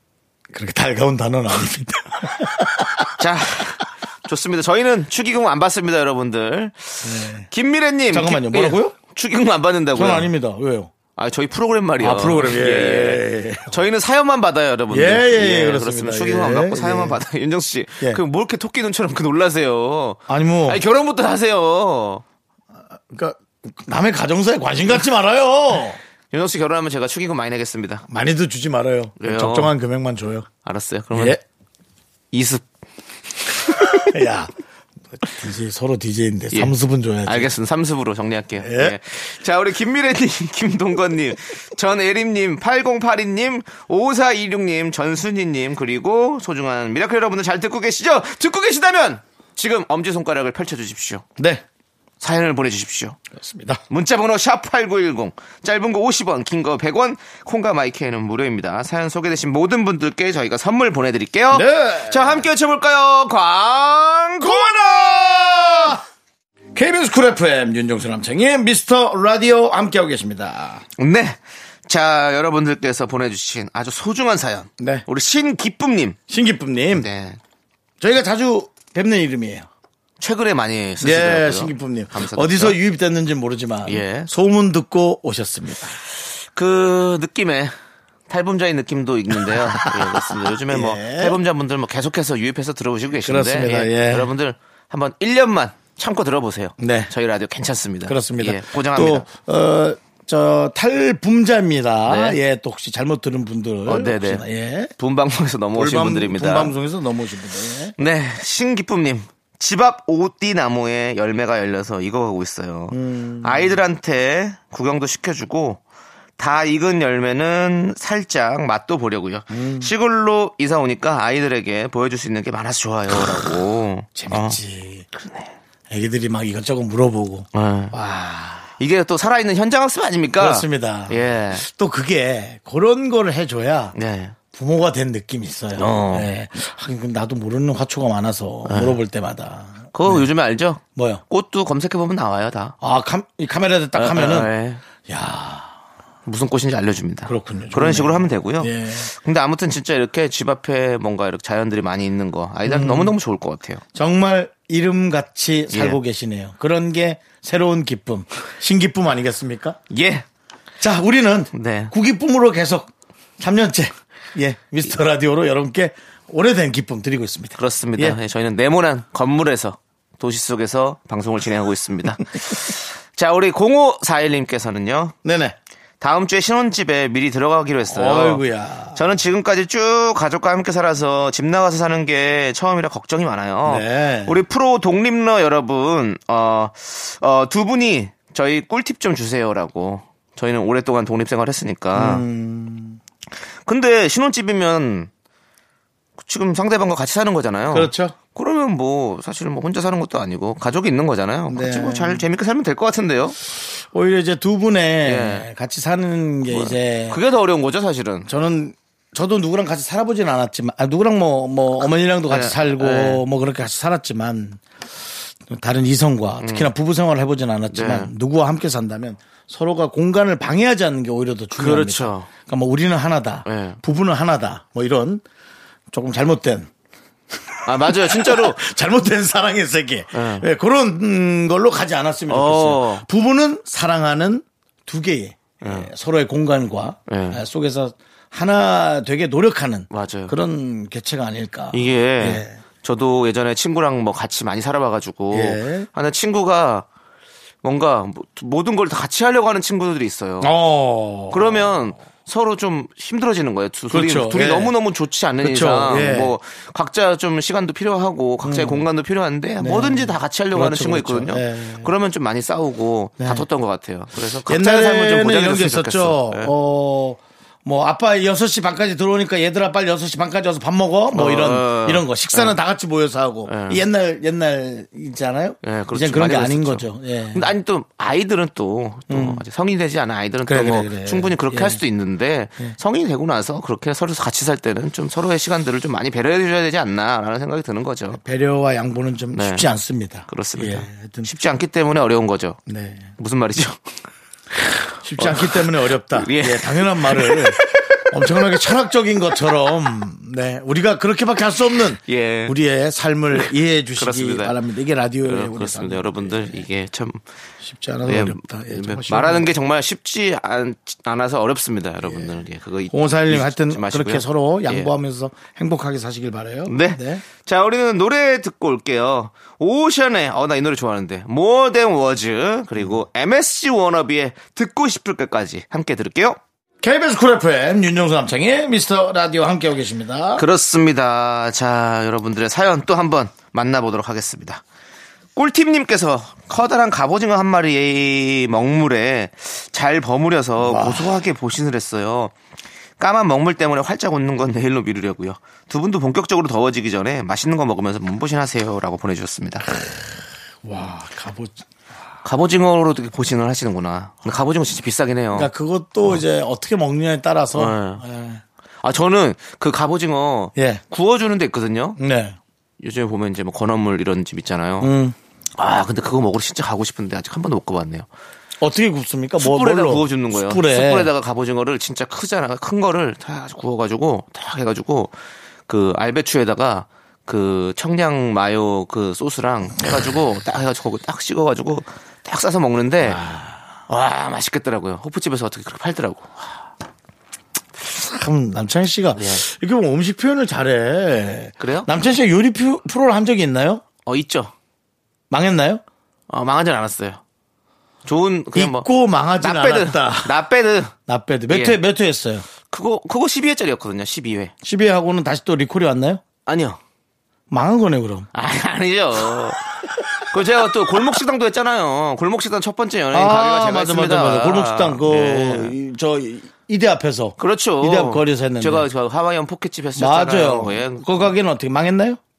그렇게 달가운 단어는 아닙니다. 자, 좋습니다. 저희는 축의금 안 받습니다, 여러분들. 김미래님. 네. 잠깐만요. 김- 예. 뭐라고요? 축의금 안 받는다고요? 저는 아닙니다. 왜요? 아, 저희 프로그램 말이요. 아, 프로그램. 예, 예, 예. 저희는 사연만 받아요, 여러분들. 예, 예, 예, 그렇습니다. 축의금 안 예, 받고 사연만 예. 받아요. 윤정수 씨. 예. 그럼 뭘 이렇게 토끼 눈처럼 그 놀라세요? 아니, 뭐. 아니, 결혼부터 하세요. 그러니까 남의 가정사에 관심 갖지 말아요. 윤정수 씨 결혼하면 제가 축의금 많이 내겠습니다. 많이도 주지 말아요. 왜요? 적정한 금액만 줘요. 알았어요. 그러면 예. 이습. 야. DJ, 서로 DJ인데 삼수분 줘야지. 예. 알겠습니다. 3습으로 정리할게요. 예. 예. 자, 우리 김미래님, 김동건님, 전예림님, 8082님, 5426님, 전순희님, 그리고 소중한 미라클 여러분들 잘 듣고 계시죠? 듣고 계시다면 지금 엄지손가락을 펼쳐주십시오. 네. 사연을 보내주십시오. 그렇습니다. 문자번호 샵8910 짧은 거 50원 긴 거 100원 콩과 마이크에는 무료입니다 사연 소개되신 모든 분들께 저희가 선물 보내드릴게요 네. 자 함께 외쳐볼까요 광고하라 KBS 쿨 FM 윤정수 남창희 미스터 라디오 함께하고 계십니다. 네. 네자 여러분들께서 보내주신 아주 소중한 사연 네. 우리 신기쁨님 신기쁨님 네 저희가 자주 뵙는 이름이에요. 최근에 많이 쓰시더라고요 예, 신기쁨님 감사드립니다. 어디서 유입됐는지 모르지만 예. 소문 듣고 오셨습니다. 그 느낌에 탈범자의 느낌도 있는데요. 예, 그렇습니다. 요즘에 뭐 예. 탈범자분들 뭐 계속해서 유입해서 들어오시고 계시는데 그렇습니다. 예. 여러분들 한번 1년만 참고 들어보세요. 네. 저희 라디오 괜찮습니다. 그렇습니다. 예, 고장합니다. 또 어, 저 탈붐자입니다. 네. 예, 또 혹시 잘못 들은 분들 어, 네네. 혹시나, 예. 분방송에서 넘어오신 본 분들입니다. 방송에서 넘어오신 분들. 예. 네, 신기쁨님. 집 앞 오띠 나무에 열매가 열려서 익어가고 있어요. 음. 아이들한테 구경도 시켜주고 다 익은 열매는 살짝 맛도 보려고요. 음. 시골로 이사 오니까 아이들에게 보여줄 수 있는 게 많아서 좋아요라고. 재밌지. 아, 애기들이 막 이것저것 물어보고 어, 네. 와. 이게 또 살아있는 현장 학습 아닙니까? 그렇습니다. 예. 또 그게 그런 걸 해줘야 네. 부모가 된 느낌이 있어요. 어. 예. 하긴 근데 나도 모르는 화초가 많아서 물어볼 예. 때마다 그거 요즘에 알죠? 네. 뭐요? 꽃도 검색해보면 나와요, 다. 아 캄, 이 카메라에 딱 하면은 예. 야 무슨 꽃인지 알려줍니다. 그렇군요. 좋네. 런 식으로 하면 되고요. 예. 근데 아무튼 진짜 이렇게 집 앞에 뭔가 이렇게 자연들이 많이 있는 거 음. 아이들한테 너무너무 좋을 것 같아요. 정말 이름 같이 살고 예. 계시네요. 그런 게 새로운 기쁨, 신기쁨 아니겠습니까? 예. 자, 우리는 네. 구기쁨으로 계속 3년째 예, 미스터 라디오로 여러분께 오래된 기쁨 드리고 있습니다. 그렇습니다. 예. 예, 저희는 네모난 건물에서 도시 속에서 방송을 진행하고 있습니다. 자, 우리 0541님께서는요. 네네. 다음 주에 신혼집에 미리 들어가기로 했어요. 아이고야. 저는 지금까지 쭉 가족과 함께 살아서 집 나가서 사는 게 처음이라 걱정이 많아요. 네. 우리 프로 독립러 여러분, 어, 어, 두 분이 저희 꿀팁 좀 주세요라고. 저희는 오랫동안 독립생활 했으니까. 음. 근데 신혼집이면 지금 상대방과 같이 사는 거잖아요. 그렇죠. 그러면 뭐 사실 뭐 혼자 사는 것도 아니고 가족이 있는 거잖아요. 네. 같이 뭐잘 재밌게 살면 될 것 같은데요. 오히려 이제 두 분의 예. 뭐, 같이 사는 게 이제 그게 더 어려운 거죠, 사실은. 음. 저는 저도 누구랑 같이 살아보진 않았지만 아, 누구랑 뭐 뭐 어머니랑도 같이 네, 살고 네. 뭐 그렇게 같이 살았지만 다른 이성과 특히나 부부 생활을 해보진 않았지만 음. 네. 누구와 함께 산다면 서로가 공간을 방해하지 않는 게 오히려 더 중요합니다. 그렇죠. 그러니까 뭐 우리는 하나다, 네. 부부는 하나다, 뭐 이런 조금 잘못된 아 맞아요, 진짜로. 잘못된 사랑의 세계 네. 네, 그런 음, 걸로 가지 않았으면 좋겠어요. 어. 부부는 사랑하는 두 개의 예, 서로의 공간과 네. 아, 속에서 하나 되게 노력하는 맞아요. 그런 개체가 아닐까. 이게 예. 저도 예전에 친구랑 뭐 같이 많이 살아봐가지고 예. 하는 친구가 뭔가 뭐- 모든 걸 다 같이 하려고 하는 친구들이 있어요. 어. 그러면 서로 좀 힘들어지는 거예요. 두, 둘이, 그렇죠. 둘이 예. 너무너무 좋지 않는 그렇죠. 이상 예. 음. 뭐 각자 좀 시간도 필요하고 각자의 공간도 필요한데 뭐든지 다 같이 하려고 하는 네. 그렇죠, 친구가 그렇죠. 있거든요. 예. 네. 그러면 좀 많이 싸우고 다퉜던 것 같아요. 그래서 각자의 삶을 좀 옛날에는 이런 게 보장해줬으면 있었죠. 좋겠어. 예. 어. 뭐 아빠 6시 반까지 들어오니까 얘들아 빨리 6시 반까지 와서 밥 먹어 뭐 어, 이런 어, 이런 거 식사는 다 같이 모여서 하고 예. 옛날 옛날이잖아요. 예, 그렇죠. 이제 그런 게 많이 아닌 그랬었죠. 거죠. 예. 음. 근데 아니 또 아이들은 또, 또 아직 성인이 되지 않은 아이들은 그래, 또 뭐 그래, 그래. 충분히 그렇게 예. 할 수도 있는데 성인이 되고 나서 그렇게 서로 같이 살 때는 좀 서로의 시간들을 좀 많이 배려해 주셔야 되지 않나라는 생각이 드는 거죠. 배려와 양보는 좀 네. 쉽지 않습니다. 그렇습니다. 예, 하여튼 쉽, 쉽지 않기 때문에 어려운 거죠. 네. 무슨 말이죠? 쉽지 않기 때문에 어렵다. 예. 예, 당연한 말을 엄청나게 철학적인 것처럼 네, 우리가 그렇게밖에 할 수 없는 예. 우리의 삶을 이해해 주시기 그렇습니다. 어, 바랍니다. 이게 라디오의 우리 그렇습니다. 삶. 여러분들 이게 참 쉽지 않아서 예, 예. 어렵다. 예, 정말 쉬운 말하는 게 정말 쉽지 않, 않아서 어렵습니다. 여러분들 예. 그거 잊- 공호사일님 잊지 하여튼 마시고요. 그렇게 서로 예. 양보하면서 행복하게 사시길 바래요. 네. 자, 우리는 노래 듣고 올게요. 오션의, 어, 나 이 노래 좋아하는데. More Than Words, 그리고 MSG 워너비의 듣고 싶을 것까지 함께 들을게요. KBS 쿨 FM 윤정수 남창의 미스터 라디오 함께하고 계십니다. 그 그렇습니다. 자, 여러분들의 사연 또 한번 만나보도록 하겠습니다. 꿀팁님께서 커다란 갑오징어 한 마리의 먹물에 잘 버무려서 고소하게 보신을 했어요. 까만 먹물 때문에 활짝 웃는 건 내일로 미루려고요. 두 분도 본격적으로 더워지기 전에 맛있는 거 먹으면서 몸보신하세요라고 보내주셨습니다. 와, 갑오. 어. 그러니까 갑오징어로 이렇게 보신을 하시는구나. 근데 갑오징어 진짜 비싸긴 해요. 그러니까 그것도 이제 어떻게 먹느냐에 따라서. 아 저는 그 갑오징어 예. 구워주는 데 있거든요. 예. 네. 요즘에 보면 이제 뭐 건어물 이런 집 있잖아요. 음. 아 근데 그거 먹으러 진짜 가고 싶은데 아직 한 번도 못 가봤네요. 어떻게 굽습니까? 뭐, 숯불에다 뭘로? 구워주는 거예요. 숯불에. 다가 갑오징어를 진짜 크잖아 큰 거를 다 구워가지고 다 해가지고 그 알배추에다가 그 청양 마요 그 소스랑 해가지고 딱 해가지고 거기 딱 씻어가지고 딱 싸서 먹는데 아. 와 맛있겠더라고요. 호프집에서 어떻게 그렇게 팔더라고. 참, 남창희 씨가 이렇게 보면 음식 표현을 잘해. 예. 그래요? 남창희 씨가 요리 표- 프로를 한 적이 있나요? 어 있죠. 망했나요? 어, 망하진 않았어요. 좋은 그냥 뭐 있고 망하진 나빼드 않았다. 나빼드 나빼드. 몇 예. 회, 몇 회 했어요? 그거 그거 12회짜리였거든요. 12회 12회하고는 다시 또 리콜이 왔나요? 아니요 망한 거네, 그럼. 아, 아니죠. 그 제가 또 골목 식당도 했잖아요. 골목 식당 첫 번째 연예인 가게가 제가 맞아, 했습니다. 맞아, 맞아. 골목식당, 그, 예. 이- 저, 이- 이대 앞에서. 그렇죠. 이대 앞 거리에서 했는데. 제가 저 하와이안 포켓집 했었잖아요. 맞아요. 예. 그 가게는 어떻게 망했나요?